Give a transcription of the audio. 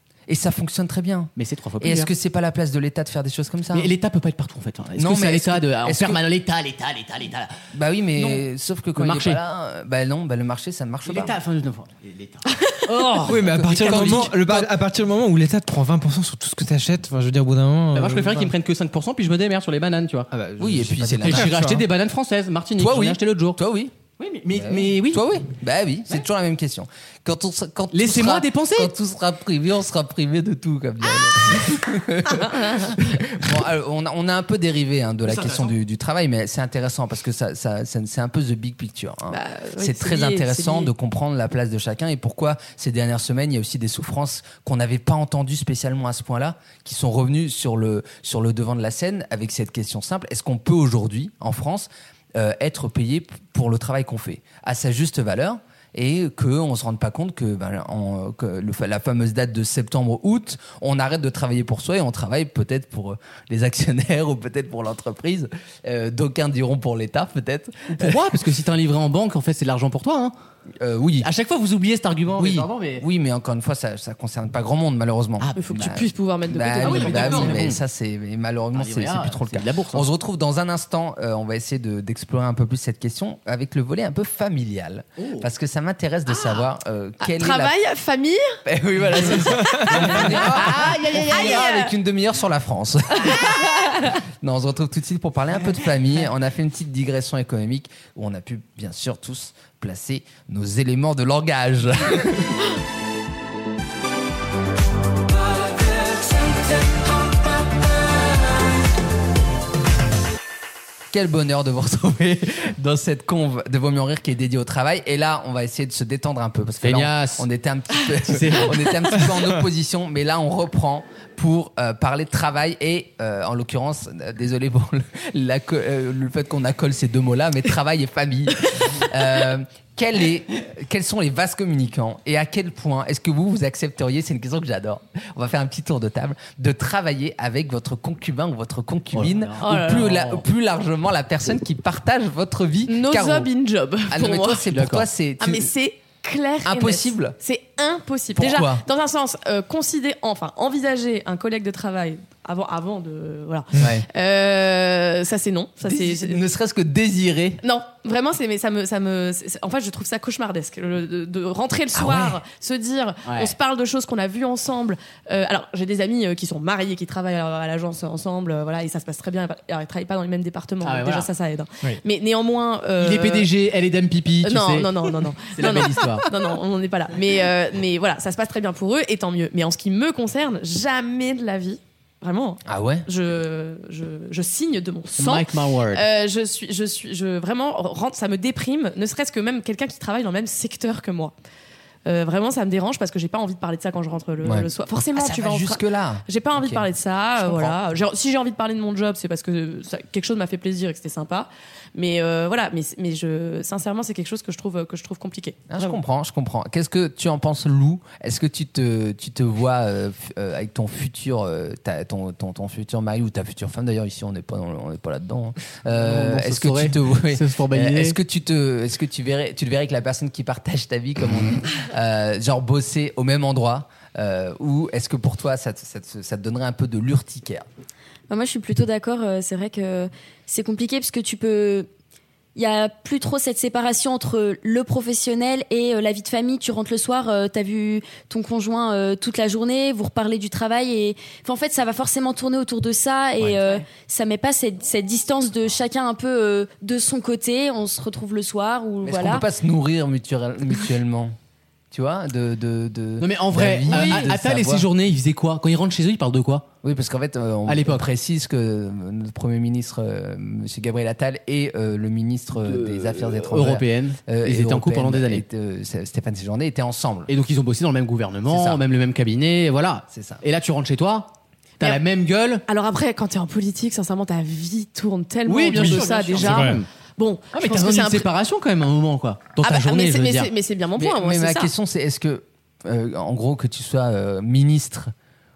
Et ça fonctionne très bien. Mais c'est trois fois plus Et est-ce cher. que c'est pas la place de l'État de faire des choses comme ça hein Mais l'État peut pas être partout en fait. Est-ce Non, que c'est mais à est-ce l'État que- de. En est-ce que- permanence, l'État, l'État, l'État, l'État. Bah oui, mais sauf que quand Le il est marché. pas là, euh, bah non, bah le marché ça ne marche L'État, pas. enfin, je- enfin, l'État. Oui, mais à partir, du Quand moment, tu- le bar- à partir du moment où l'État te prend 20% sur tout ce que t'achètes, enfin, je veux dire, au bout d'un moment. Bah, Moi, je euh, préférais qu'ils me prennent que 5% puis je me démerde sur les bananes, tu vois. Ah bah, je- Oui, et je sais puis pas c'est si la hein. Et t'achètes, je suis tu racheté vois. des bananes françaises, Martinique. Toi, j'en ai oui. acheté l'autre jour. Toi Bah oui, Oui, mais, mais, mais oui. toi oui. Bah oui, c'est toujours la même question. Quand on sera- quand tout Laissez-moi sera- dépenser. Quand tout sera privé, on sera privé de tout comme dirait Ah. l'autre. Bon, alors, on, a, on a un peu dérivé hein, de la C'est question du, du travail, mais c'est intéressant parce que ça, ça- ça- c'est un peu the big picture. hein. Bah, oui, c'est très lié, c'est intéressant lié. de comprendre la place de chacun et pourquoi ces dernières semaines, il y a aussi des souffrances qu'on n'avait pas entendues spécialement à ce point-là, qui sont revenues sur le, sur le devant de la scène avec cette question simple. Est-ce qu'on peut aujourd'hui, en France, euh, être payé p- pour le travail qu'on fait à sa juste valeur et qu'on ne se rende pas compte que, ben, en- que le fa- la fameuse date de septembre-août, on arrête de travailler pour soi et on travaille peut-être pour euh, les actionnaires ou peut-être pour l'entreprise. Euh, D'aucuns diront pour l'État, peut-être. Pourquoi Parce que si t'as un livret en banque, en fait, c'est de l'argent pour toi. Hein. Euh, oui. À chaque fois, vous oubliez cet argument. Oui, mais pardon, mais- oui, mais encore une fois, ça, ça concerne pas grand monde malheureusement. Ah, Il faut que tu Bah, puisses pouvoir mettre de bah côté. Ah oui, oui, mais bah d'accord, oui, mais mais bon. ça c'est mais malheureusement Un c'est livret A, c'est plus trop Ah, le c'est cas. de la bourse, hein. On se retrouve dans un instant. euh, on va essayer de- d'explorer un peu plus cette question avec le volet un peu familial, parce que ça m'intéresse de savoir euh, Ah, quelle Travail, est famille. la. Eh oui voilà. c'est ça. On finira- on aïe, finira aïe. avec une demi-heure sur la France. non, on se retrouve tout de suite pour parler un peu de famille. On a fait une petite digression économique où on a pu bien sûr tous placer nos éléments de langage. Quel bonheur de vous retrouver dans cette conve de Vaut mieux en rire qui est dédiée au travail. Et là, on va essayer de se détendre un peu parce que là, on- Feignasse. on, était un petit peu, on était un petit peu en opposition, mais là, on reprend pour euh, parler de travail et euh, en l'occurrence, euh, désolé pour le, la co- euh, le fait qu'on accole ces deux mots-là, mais travail et famille. Euh, quel est, quels sont les vases communicants et à quel point est-ce que vous vous accepteriez, c'est une question que j'adore, on va faire un petit tour de table, de travailler avec votre concubin ou votre concubine Oh là là. ou plus, la- plus largement la personne qui partage votre vie. No Caro. job in job. Ah pour non, mais moi. toi, c'est pour toi, c'est. Ah tu- mais c'est clair. et Impossible. net. C'est impossible. Pourquoi Déjà, dans un sens, euh, considérer, enfin, envisager un collègue de travail avant, avant de, voilà. Ouais. Euh, ça c'est non. Ça c'est. Dési- Ne serait-ce que désirer. Non, vraiment, c'est mais ça me, ça me, c'est- c'est- en fait, je trouve ça cauchemardesque le- de, de rentrer le soir, se dire, Ouais. on se parle de choses qu'on a vues ensemble. Euh, alors, j'ai des amis euh, qui sont mariés, qui travaillent à, à l'agence ensemble, euh, voilà, et ça se passe très bien. Alors, ils travaillent pas dans les mêmes départements, Ah ouais, donc voilà. déjà ça, ça aide. hein. Oui. Mais néanmoins, euh, Il est PDG, elle est dame pipi. euh, Tu non, sais. non, non, non, non, C'est non, la non. belle histoire. Non, non, on n'en est pas là. Mais, euh, mais voilà, ça se passe très bien pour eux et tant mieux. Mais en ce qui me concerne, jamais de la vie, Vraiment. Ah ouais Je, je, je signe de mon sang. Mike my word. Euh, je suis, je suis, je vraiment rentre, ça me déprime. Ne serait-ce que même quelqu'un qui travaille dans le même secteur que moi. Euh, vraiment, ça me dérange parce que j'ai pas envie de parler de ça quand je rentre le, Ouais. le soir. Forcément, Ah, ça tu va vas en tra- jusque là. J'ai pas envie Ok. de parler de Je ça, comprends. voilà. J'ai- Si j'ai envie de parler de mon job, c'est parce que ça- quelque chose m'a fait plaisir et que c'était sympa. Mais euh, voilà, mais, mais je, sincèrement, c'est quelque chose que je trouve que je trouve compliqué. Ah, je Vraiment. comprends, je comprends. Qu'est-ce que tu en penses, Lou Est-ce que tu te, tu te vois euh, f- euh, avec ton futur, euh, ta- ton, ton, ton futur mari ou ta future femme D'ailleurs, ici, on n'est pas, dans le- on n'est pas là-dedans. hein. Euh, Non, non, ce Est-ce que serait- tu te vois Euh, C'est formalisé. Est-ce que tu te, est-ce que tu verrais, tu le verrais avec la personne qui partage ta vie, comme on dit, euh, genre bosser au même endroit, euh, ou est-ce que pour toi ça, te- ça te- ça te donnerait un peu de l'urticaire Bah, moi, je suis plutôt d'accord. euh, C'est vrai que c'est compliqué parce que tu peux. Il y a plus trop cette séparation entre le professionnel et euh, la vie de famille. Tu rentres le soir, euh, t'as vu ton conjoint euh, toute la journée, vous reparlez du travail et enfin, en fait, ça va forcément tourner autour de ça et euh, ça met pas cette, cette distance de chacun un peu euh, de son côté. On se retrouve le soir ou Est-ce qu'on voilà. peut pas se nourrir mutuel- mutuellement Tu vois, de, de, de- Non mais en vrai, euh, d'avis, à- de à- Attal et ses savoir. journées, ils faisaient quoi Quand ils rentrent chez eux, ils parlent de quoi Oui, parce qu'en fait, euh, on À l'époque. on précise que euh, notre Premier ministre, euh, M. Gabriel Attal, et euh, le ministre euh, des Affaires étrangères Européennes. euh, ils et étaient en couple pendant des années. et, euh, Stéphane Séjourné étaient ensemble. Et donc ils ont bossé dans le même C'est ça. gouvernement, même le même cabinet, et voilà. C'est ça. Et là tu rentres chez toi, t'as Mais- la même gueule. Alors après, quand t'es en politique, sincèrement, ta vie tourne tellement Oui, bien autour sûr, de ça bien sûr. C'est déjà. vrai. Bon, Ah mais je t'as pense que besoin c'est d'une un prix- séparation quand même à un moment quoi. Dans Ah ta bah, journée, mais je c'est- veux mais dire. c'est- mais c'est bien mon Mais, point. moi, mais c'est ma ça. question, c'est est-ce que, euh, en gros, que tu sois euh, ministre